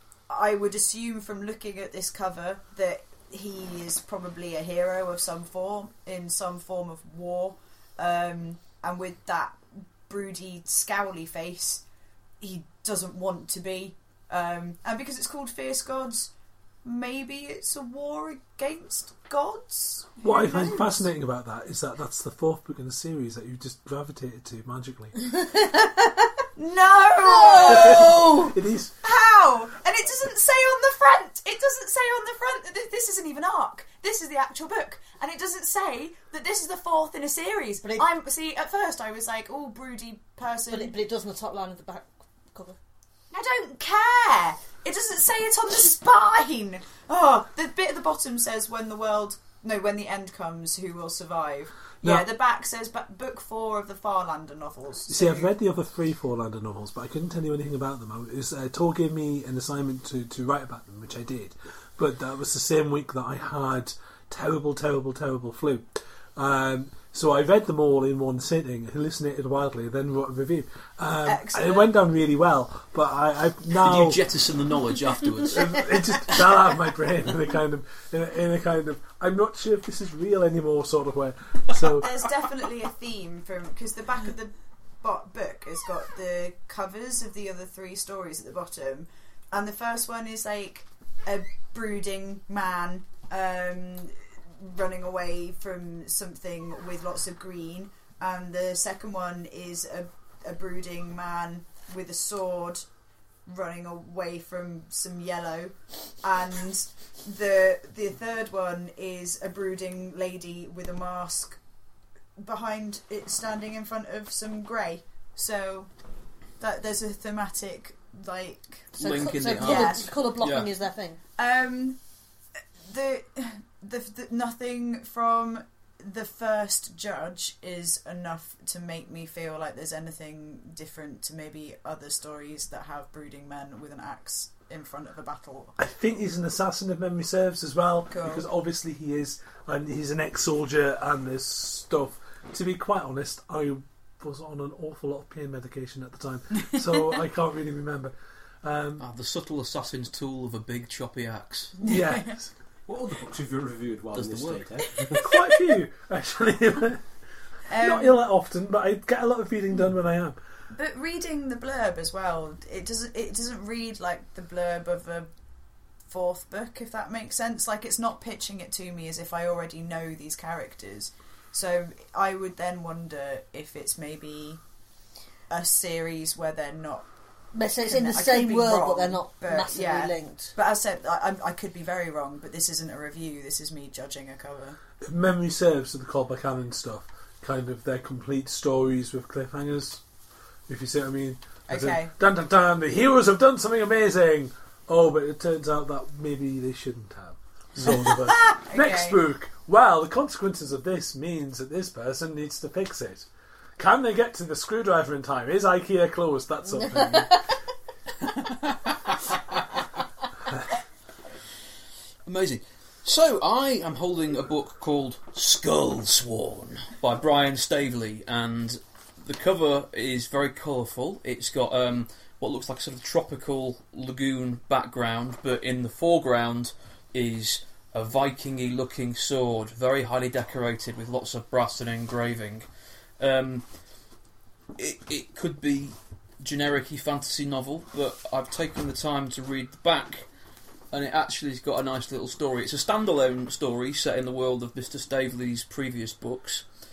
I would assume from looking at this cover that he is probably a hero of some form in some form of war. Um, and with that broody, scowly face, he doesn't want to be. Um, and because it's called Fierce Gods, maybe it's a war against gods. What I Who find knows? fascinating about that is that that's the fourth book in the series that you just gravitated to magically. No, It is. how? And it doesn't say on the front. It doesn't say on the front that thi- this isn't even arc. This is the actual book, and it doesn't say that this is the fourth in a series. But it- I'm see. At first, I was like, "Oh, broody person." But it, but it does on the top line of the back cover. I don't care. It doesn't say it's on the spine. Oh, the bit at the bottom says when the world, no, when the end comes, who will survive. No. Yeah, the back says ba- book four of the Farlander novels. You see, I've read the other three Forlander novels, but I couldn't tell you anything about them. I was, uh, Tor gave me an assignment to, to write about them, which I did. But that was the same week that I had terrible, terrible, terrible flu. Um, so I read them all in one sitting, hallucinated wildly, then wrote a review. Um, and it Excellent. went down really well, but I, I've now Did you jettison the knowledge afterwards? it just fell out of my brain in a kind of in a, in a kind of I'm not sure if this is real anymore sort of way. So There's definitely a theme from because the back of the bo- book has got the covers of the other three stories at the bottom, and the first one is like a brooding man um, running away from something with lots of green, and the second one is a, a brooding man with a sword running away from some yellow and the the third one is a brooding lady with a mask behind it standing in front of some grey. So that there's a thematic like So, Link in so the colour, arc. colour blocking Yeah. is their thing. um the the, the nothing from the first judge is enough to make me feel like there's anything different to maybe other stories that have brooding men with an axe in front of a battle. I think he's an assassin if memory serves as well Cool. because obviously he is and he's an ex-soldier and this stuff. To be quite honest, I was on an awful lot of pain medication at the time, so I can't really remember. Um, Ah, the subtle assassin's tool of a big choppy axe. yeah, What other books have you reviewed while Does in the this work. state? Eh? quite a few actually. Not Um, ill that often, but I get a lot of reading done when I am. But reading the blurb as well, it doesn't it doesn't read like the blurb of a fourth book, if that makes sense. Like it's not pitching it to me as if I already know these characters. So I would then wonder if it's maybe a series where they're not. But So it's in the I could same be world, but wrong, they're not but massively yeah. linked. But as I said, I, I, I could be very wrong. But this isn't a review. This is me judging a cover. If memory serves to the Colbert Cannon stuff, kind of their complete stories with cliffhangers, if you see what I mean. As in, Okay. dun dun dun, the heroes have done something amazing! Oh, but it turns out that maybe they shouldn't have. Sort of a- Next Okay. book! Well, the consequences of this means that this person needs to fix it. Can they get to the screwdriver in time? Is IKEA closed? That sort of thing. Amazing. So I am holding a book called Skull Sworn by Brian Staveley, and the cover is very colourful. It's got um, what looks like a sort of tropical lagoon background, but in the foreground is a Vikingy looking sword, very highly decorated with lots of brass and engraving. Um, it, it could be generic fantasy novel, but I've taken the time to read the back and it actually has got a nice little story. It's a standalone story set in the world of Mr. Staveley's previous books,